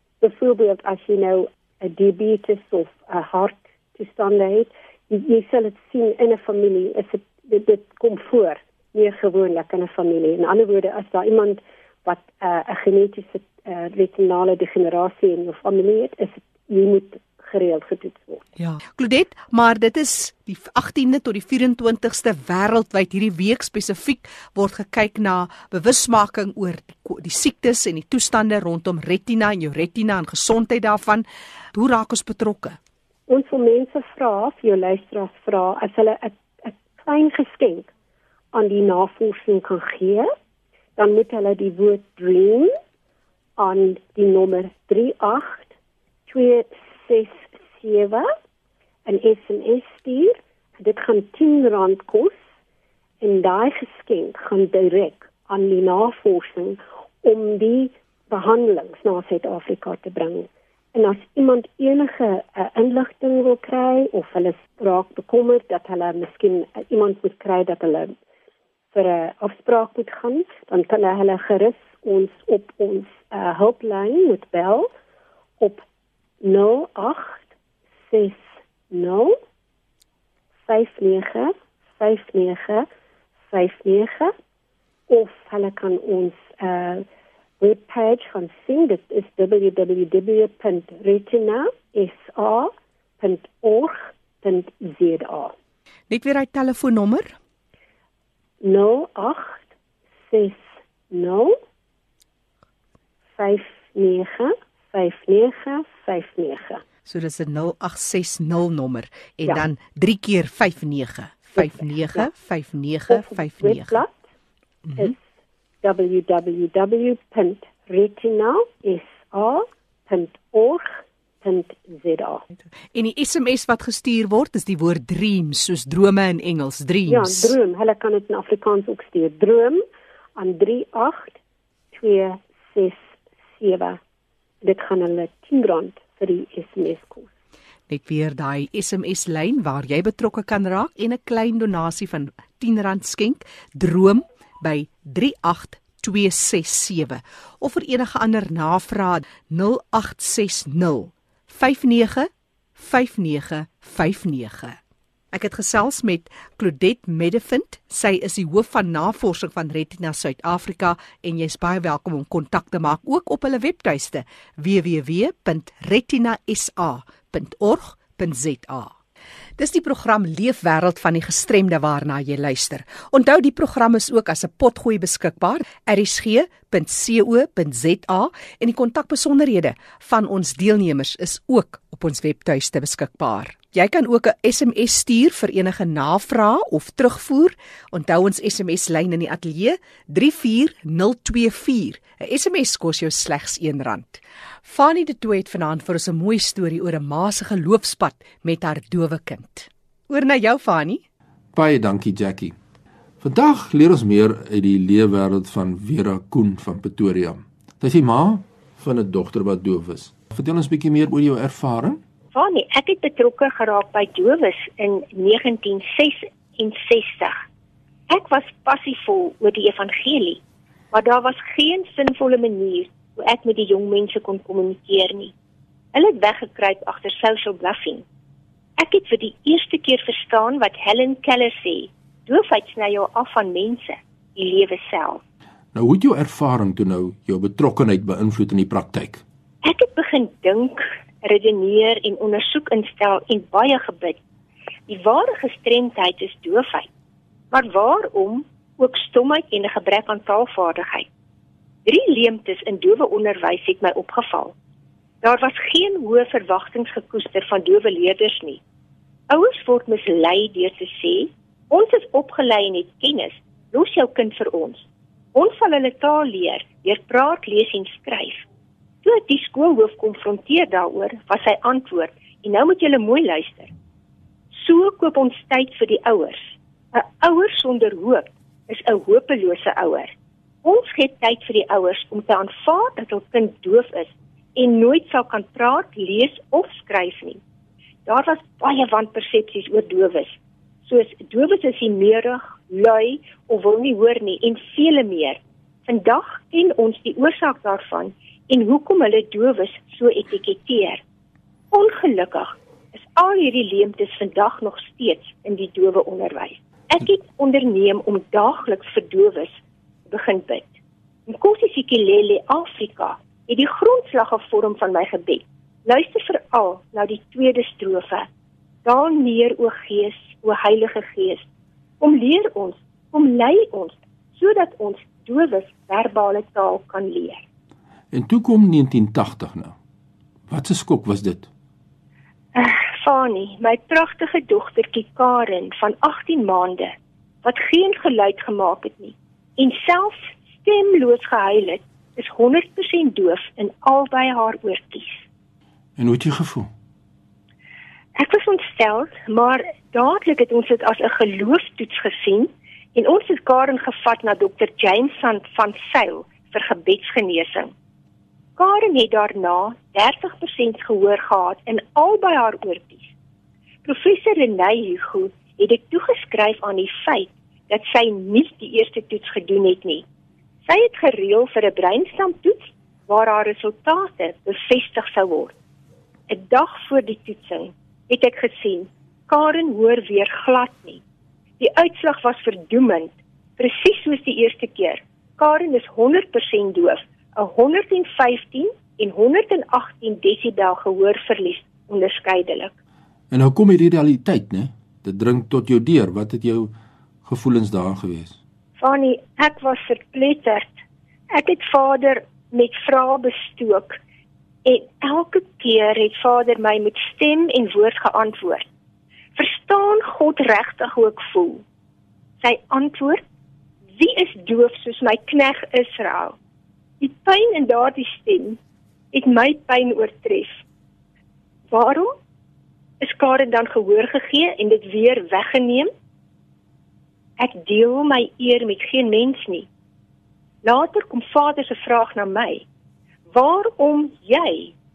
Byvoorbeeld as jy nou 'n diabetes of 'n harttoestand het, jy, jy sal dit sien in 'n familie is dit dit, dit kom voor meer gewoonlik in 'n familie in ander woorde as daar iemand wat uh, 'n genetiese uh, retinale degenerasie in jou familie het is jy moet gereeld getoets word. Ja. Claudette, maar dit is die 18de tot die 24ste wêreldwyd hierdie week spesifiek word gekyk na bewusmaking oor die, die siektes en die toestande rondom retina en jou retina en gesondheid daarvan. Hoe raak ons betrokke? Ons wil mense vra, vir jou luisteraars vra as hulle 'n 'n klein geskenk aan die navorsing kan gee, dan moet hulle die woord dream aan die nommer 38267 'n SMS stuur. Dit gaan R10 kos en daai geskenk gaan direk aan die navorsing om die behandelings na Suid-Afrika te bring. En as iemand enige uh, inligting wil kry of hulle raak bekommerd dat hulle miskien uh, iemand moet kry dat hulle vir 'n afspraak moet gaan, dan kan hulle gerus ons op ons uh, hulplyn moet bel op 0860 59 59 59 of hulle kan ons uh, webpage gaan sien. Dit is www.retina.sa.org.za Net weer hy telefoonnommer? 0860 595959 So dis 'n 0860 nommer en ja. dan 3 keer 59 59 59 59 is www.retinalsa.org.za. En die SMS wat gestuur word is die woord dream soos drome in Engels, dreams. Ja, droom. Hulle kan dit in Afrikaans ook stuur. Droom aan 38267. Dit gaan hulle 10 rand vir die SMS kos. Net weer daai SMS lyn waar jy betrokke kan raak en 'n klein donasie van R10 skenk. Droom by 38267 of vir enige ander navraag 0860 595959 Ek het gesels met Claudette Medevind. Sy is die hoof van navorsing van Retina Suid-Afrika en jy's baie welkom om kontak te maak ook op hulle webtuiste www.retinasa.org.za. Dis die program Leefwêreld van die gestremde waarna jy luister. Onthou die program is ook as 'n potgooi beskikbaar rsg.co.za en die kontakbesonderhede van ons deelnemers is ook op ons webtuiste beskikbaar. Jy kan ook 'n SMS stuur vir enige navrae of terugvoer. Onthou ons SMS lyn in die ateljee 34024. 'n SMS kos jou slegs R1. Fanny de Tooy het vanaand vir ons 'n mooi storie oor 'n ma se geloofspad met haar dowe kind. Oor na jou Fanny. Baie dankie Jackie. Vandag leer ons meer uit die leefwêreld van Vera Koen van Pretoria. Sy is die ma van 'n dogter wat doof is. Vertel ons 'n bietjie meer oor jou ervaring. Fanny, ek het betrokke geraak by dowes in 1966. Ek was passievol oor die evangelie, maar daar was geen sinvolle manier hoe ek met die jong mense kon kommunikeer nie. Hulle het weggekruip agter social bluffing. Ek het vir die eerste keer verstaan wat Helen Keller sê: "Doofheid sny jou af van mense, die lewe self." Nou hoe het jou ervaring toe nou jou betrokkeheid beïnvloed in die praktyk? Ek het begin dink, redeneer en ondersoek instel en baie gebid. Die ware gestremdheid is doofheid. Maar waarom ook stomheid en 'n gebrek aan taalvaardigheid? Drie leemtes in dowe onderwys het my opgeval. Daar was geen hoë verwagtinge gekoester van dowe leerders nie. Ouers word mislei deur te sê: "Ons is opgelei en het kennis, los jou kind vir ons. Ons sal hulle taal leer deur praat, lees en skryf." Toe die skoolhoof konfronteer daaroor, was sy antwoord: "En nou moet julle mooi luister. So koop ons tyd vir die ouers. 'n Ouer sonder hoop is 'n hopelose ouer." Ons gee tyd vir die ouers om te aanvaar dat hul kind doof is en nooit sal kan praat, lees of skryf nie. Daar was baie wanpersepsies oor dowes, soos dowes is nie meerig, lui of wil nie hoor nie en vele meer. Vandag ken ons die oorsaak daarvan en hoekom hulle dowes so etiketeer. Ongelukkig is al hierdie leemtes vandag nog steeds in die dowe onderwys. Ek het onderneem om daagliks vir dowes begin bid. Nkosi Sikelele Afrika het die grondslag gevorm van my gebed. Luister veral na die tweede strofe. Daal neer o Gees, o Heilige Gees. Kom leer ons, kom lei ons sodat ons dowes verbale taal kan leer. En toe kom 1980 nou. Wat 'n skok was dit? Uh, Fani, my pragtige dogtertjie Karen van 18 maande wat geen geluid gemaak het nie en self stemloos gehuil het, is 100% doof in albei haar oortjies. En hoe het jy gevoel? Ek was ontstel, maar dadelik het ons dit as 'n geloofstoets gesien en ons het Karen gevat na dokter James van van Sail vir gebedsgenesing. Karen het daarna 30% gehoor gehad in albei haar oortjies. Professor Renay Hugo het dit toegeskryf aan die feit dat sy nie die eerste toets gedoen het nie. Sy het gereël vir 'n breinstamtoets waar haar resultate bevestig sou word. 'n Dag voor die toetsing het ek gesien Karen hoor weer glad nie. Die uitslag was verdoemend, presies soos die eerste keer. Karen is 100% doof, 115 en 118 desibel gehoorverlies onderskeidelik. En nou kom hierdie realiteit, né? Dit dring tot jou deur. Wat het jou gevoelens daar gewees? Fanny, ek was verpletterd. Ek het vader met vrae bestook en elke keer het vader my met stem en woord geantwoord. Verstaan God regtig hoe ek voel? Sy antwoord: Wie is doof soos my knegg Israel? Die pyn in daardie stem het my pyn oortref. Waarom is Karen dan gehoor gegee en dit weer weggeneem? Ek deel my eer met geen mens nie. Later kom Vader se vraag na my: "Waarom jy?"